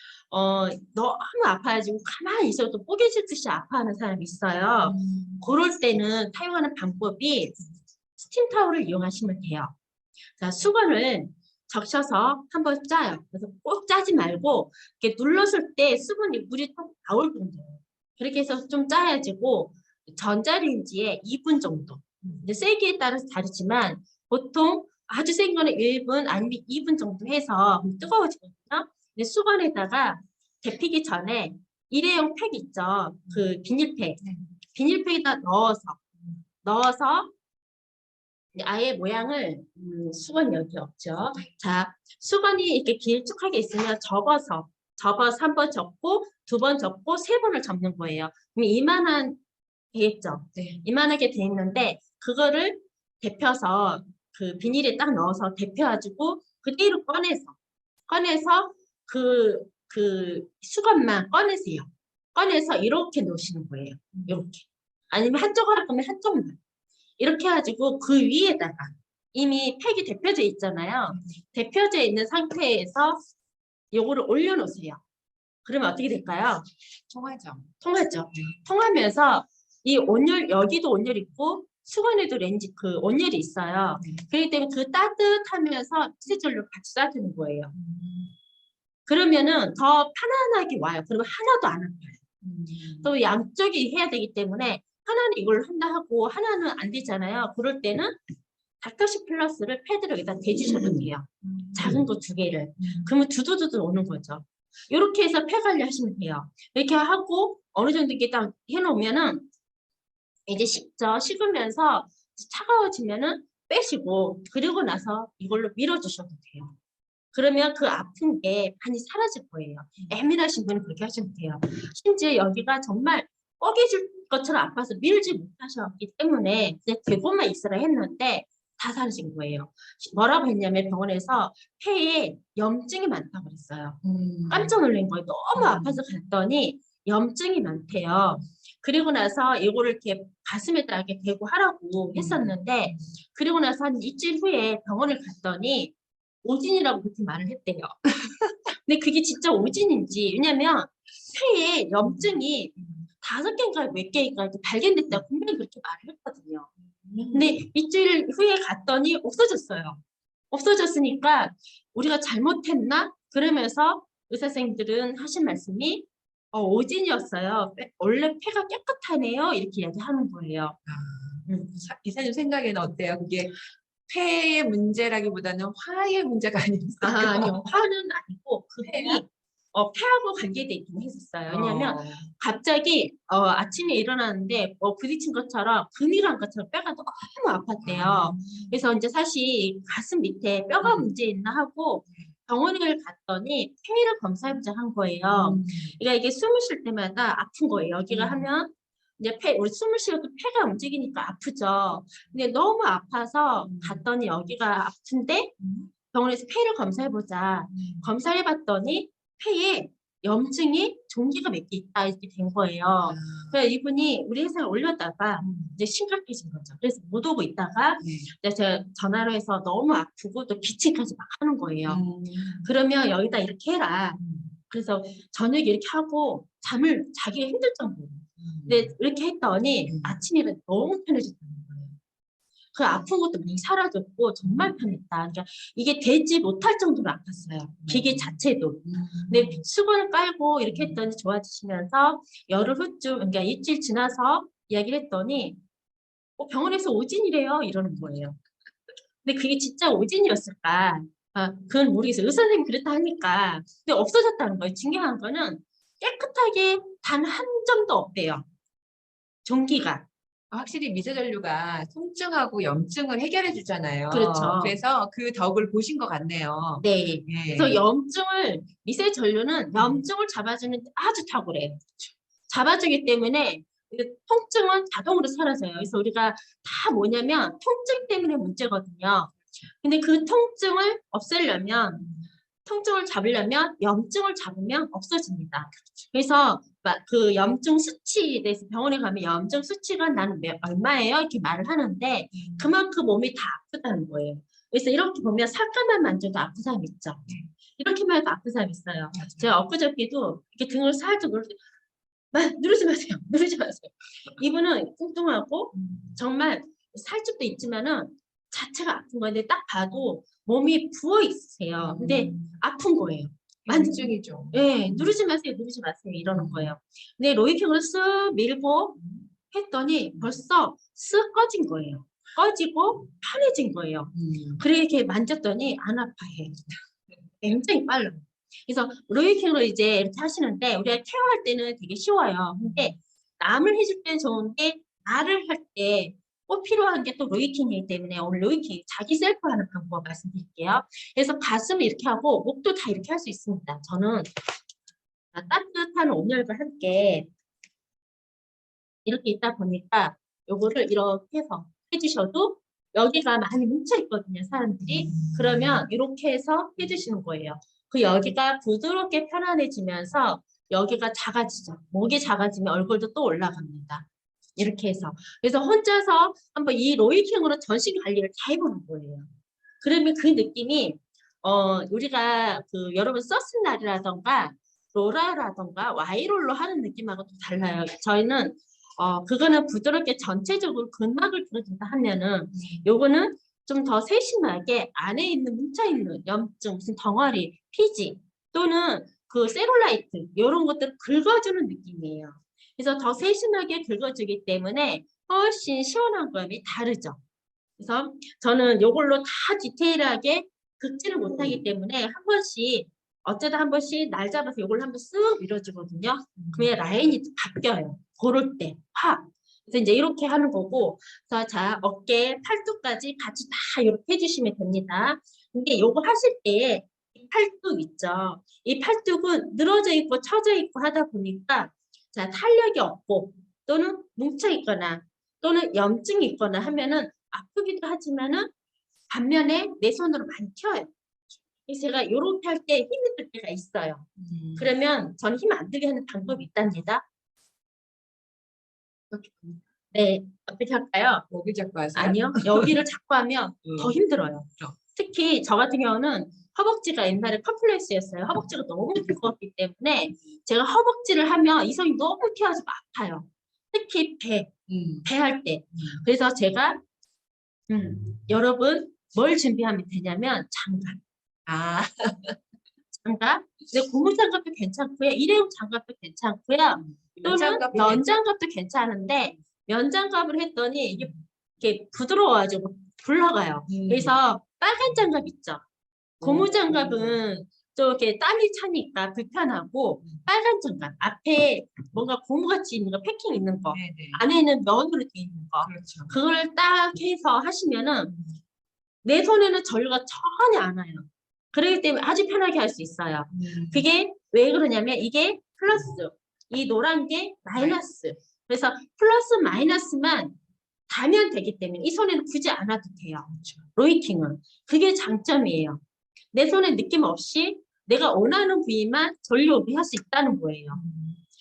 어, 너무 아파가지고 가만히 있어도 뽀개질 듯이 아파하는 사람이 있어요. 음. 그럴 때는 사용하는 방법이 스팀 타올을 이용하시면 돼요. 자, 수건을 적셔서 한번 짜요. 그래서 꼭 짜지 말고 이렇게 눌렀을 때 수분이 물이 좀 나올 정도예요. 그렇게 해서 좀 짜야지고 전자레인지에 2분 정도. 세기에 따라서 다르지만 보통 아주 센 거는 1분 아니면 2분 정도 해서 뜨거워지거든요. 근데 수건에다가 데피기 전에 일회용 팩 있죠. 그 비닐팩. 네. 비닐팩에다 넣어서 넣어서 아예 모양을 음, 수건 여기 없죠. 자, 수건이 이렇게 길쭉하게 있으면 접어서 접어서 한 번 접고 두 번 접고 세 번을 접는 거예요. 그럼 이만한 되겠죠. 네. 이만하게 돼 있는데 그거를 데펴서 그 비닐에 딱 넣어서 데펴가지고 그대로 꺼내서 꺼내서 그, 그 수건만 꺼내세요. 꺼내서 이렇게 놓으시는 거예요. 이렇게. 아니면 한쪽 할 거면 한쪽만. 이렇게 해가지고 그 위에다가 이미 팩이 데펴져 있잖아요. 데펴져 있는 상태에서 요거를 올려놓으세요. 그러면 어떻게 될까요? 통하죠. 통하죠. 통하면서 이 온열 여기도 온열 있고 수건에도 렌즈 그 온열이 있어요. 네. 그렇기 때문에 그 따뜻하면서 세절로 같이 쏴주는 거예요. 음. 그러면은 더 편안하게 와요. 그러면 하나도 안 아파요. 음. 또 양쪽이 해야 되기 때문에 하나는 이걸 한다 하고 하나는 안 되잖아요. 그럴 때는 닥터시 플러스를 패드로 여기다 대주셔도 돼요. 음. 작은 거 두 개를. 음. 그러면 두두두두 오는 거죠. 이렇게 해서 폐 관리하시면 돼요. 이렇게 하고 어느 정도 이렇게 딱 해놓으면은 이제 식죠. 식으면서 차가워지면은 빼시고 그리고 나서 이걸로 밀어주셔도 돼요. 그러면 그 아픈 게 많이 사라질 거예요. 예민하신 분은 그렇게 하시면 돼요. 심지어 여기가 정말 뻐개질 것처럼 아파서 밀지 못하셨기 때문에 그냥 대고만 있으라 했는데 다 사라진 거예요. 뭐라고 했냐면 병원에서 폐에 염증이 많다고 그랬어요. 음. 깜짝 놀란 거예요. 너무 음. 아파서 갔더니 염증이 많대요. 그리고 나서 이거를 이렇게 가슴에다 이렇게 대고 하라고 했었는데 그리고 나서 한 일주일 후에 병원을 갔더니 오진이라고 그렇게 말을 했대요. 근데 그게 진짜 오진인지 왜냐면 폐에 염증이 다섯 개인가 몇 개인가 이렇게 발견됐다고 분명히 그렇게 말을 했거든요. 근데 일주일 후에 갔더니 없어졌어요. 없어졌으니까 우리가 잘못했나? 그러면서 의사 선생님들은 하신 말씀이 어, 오진이었어요. 폐- 원래 폐가 깨끗하네요. 이렇게 이야기하는 거예요. 음. 사- 이사님 생각에는 어때요? 그게 폐의 문제라기보다는 화의 문제가 아니었어요. 아, 아니요. 화는 아니고 그 폐가 어, 폐하고 관계돼 있긴 했었어요. 왜냐하면 어. 갑자기 어, 아침에 일어나는데 뭐 부딪힌 것처럼 근이란 것처럼 뼈가 너무 아팠대요. 그래서 이제 사실 가슴 밑에 뼈가 음. 문제 있나 하고 병원을 갔더니 폐를 검사해보자 한 거예요. 음. 그러니까 이게 숨을 쉴 때마다 아픈 거예요. 여기가 음. 하면 이제 폐, 우리 숨을 쉬어도 폐가 움직이니까 아프죠. 근데 너무 아파서 음. 갔더니 여기가 아픈데 음. 병원에서 폐를 검사해보자. 음. 검사해봤더니 폐에 염증이 종기가 몇 개 있다 이렇게 된 거예요. 아. 그래서 이분이 우리 회사에 올렸다가 음. 이제 심각해진 거죠. 그래서 못 오고 있다가 네. 제가 전화로 해서 너무 아프고 또 기침까지 막 하는 거예요. 음. 그러면 여기다 이렇게 해라. 음. 그래서 저녁에 이렇게 하고 잠을 자기가 힘들 정도로. 근데 이렇게 했더니 음. 아침에 너무 편해졌다는 거예요. 그 아픈 것도 많이 사라졌고 정말 편했다. 그러니까 이게 되지 못할 정도로 아팠어요. 기계 자체도. 음. 근데 수건을 깔고 이렇게 했더니 좋아지시면서 열흘 후쯤, 그러니까 일주일 지나서 이야기를 했더니 어, 병원에서 오진이래요 이러는 거예요. 근데 그게 진짜 오진이었을까? 아, 그건 모르겠어요. 의사 선생님이 그랬다 하니까. 근데 없어졌다는 거예요. 중요한 거는 깨끗하게 단 한 점도 없대요. 종기가. 확실히 미세 전류가 통증하고 염증을 해결해 주잖아요. 그렇죠. 그래서 그 덕을 보신 것 같네요. 네. 예. 그래서 염증을 미세 전류는 염증을 잡아주는 데 아주 탁월해요. 잡아주기 때문에 그 통증은 자동으로 사라져요. 그래서 우리가 다 뭐냐면 통증 때문에 문제거든요. 근데 그 통증을 없애려면 통증을 잡으려면 염증을 잡으면 없어집니다. 그래서 마- 그 염증 수치에 대해서 병원에 가면 염증 수치가 나는 몇- 얼마예요? 이렇게 말을 하는데 그만큼 몸이 다 아프다는 거예요. 그래서 이렇게 보면 살까만 만져도 아픈 사람 있죠. 이렇게만 해도 아픈 사람 있어요. 제가 엊그저께도 이렇게 등을 살짝 누르 마, 누르지 마세요. 누르지 마세요. 이분은 뚱뚱하고 정말 살집도 있지만은 자체가 아픈 건데 딱 봐도 몸이 부어 있으세요. 근데 아픈 거예요. 만증이죠. 예, 누르지 마세요, 누르지 마세요 이러는 거예요. 근데 로이킹을 쓱 밀고 했더니 벌써 쓱 꺼진 거예요. 꺼지고 편해진 거예요. 그래 이렇게 만졌더니 안 아파해. 굉장히 빨라요. 그래서 로이킹으로 이제 이렇게 하시는데 우리가 케어할 때는 되게 쉬워요. 근데 남을 해줄 때는 좋은데 나를 할 때 꼭 필요한 게 또 로이킹이기 때문에 오늘 로이킹 자기 셀프 하는 방법 말씀드릴게요. 그래서 가슴을 이렇게 하고 목도 다 이렇게 할 수 있습니다. 저는 아, 따뜻한 온열과 함께 이렇게 있다 보니까 요거를 이렇게 해서 해주셔도 여기가 많이 뭉쳐 있거든요, 사람들이. 그러면 이렇게 해서 해주시는 거예요. 그 여기가 부드럽게 편안해지면서 여기가 작아지죠. 목이 작아지면 얼굴도 또 올라갑니다. 이렇게 해서. 그래서 혼자서 한번 이 로이킹으로 전신 관리를 다 해보는 거예요. 그러면 그 느낌이 어 우리가 그 여러분 서슨 날이라던가 로라라던가 와이롤로 하는 느낌하고 또 달라요. 저희는 어 그거는 부드럽게 전체적으로 근막을 들어준다 하면은 요거는 좀 더 세심하게 안에 있는 뭉쳐있는 염증, 무슨 덩어리, 피지 또는 그 셀룰라이트 이런 것들을 긁어주는 느낌이에요. 그래서 더 세심하게 긁어주기 때문에 훨씬 시원한 감이 다르죠. 그래서 저는 요걸로 다 디테일하게 긁지를 못하기 때문에 한 번씩 어쩌다 한 번씩 날 잡아서 요걸 한번 쓱 밀어주거든요. 그러면 라인이 바뀌어요. 고를 때 확. 그래서 이제 이렇게 하는 거고, 그래서 자 어깨, 팔뚝까지 같이 다 이렇게 해주시면 됩니다. 근데 요거 하실 때이 팔뚝 있죠. 이 팔뚝은 늘어져 있고 처져 있고 하다 보니까 자 탄력이 없고 또는 뭉쳐 있거나 또는 염증이 있거나 하면은 아프기도 하지만은 반면에 내 손으로 많이 켜요. 제가 이렇게 할 때 힘이 들 때가 있어요. 그러면 저는 힘 안 들게 하는 방법이 있답니다. 네, 어떻게 할까요? 목을 잡고 하세요. 아니요, 여기를 자꾸 하면 음. 더 힘들어요. 그렇죠. 특히 저 같은 경우는 허벅지가 옛날에 컴플렉스였어요. 허벅지가 너무 두꺼웠기 때문에 제가 허벅지를 하면 이성이 너무 튀어서 아파요. 특히 배, 음. 배할 때. 음. 그래서 제가 음, 여러분 뭘 준비하면 되냐면 장갑. 아, 장갑. 근데 고무 장갑도 괜찮고요. 일회용 장갑도 괜찮고요. 또는 면장갑이 면장갑도 괜찮은데 면장갑을 했더니 이게 부드러워가지고 굴러가요. 음. 그래서 빨간 장갑 있죠. 고무 장갑은 또 이렇게 땀이 차니까 불편하고 음. 빨간 장갑 앞에 뭔가 고무같이 있는 거 패킹 있는 거 네네. 안에는 면으로 돼 있는 거 그렇죠. 그걸 딱 해서 하시면은 내 손에는 전류가 전혀 안 와요. 그렇기 때문에 아주 편하게 할 수 있어요. 음. 그게 왜 그러냐면 이게 플러스, 이 노란 게 마이너스. 그래서 플러스 마이너스만 다면 되기 때문에 이 손에는 굳이 안 와도 돼요. 그렇죠. 로이킹은. 그게 장점이에요. 내 손에 느낌 없이 내가 원하는 부위만 전류를 할수 있다는 거예요. 음.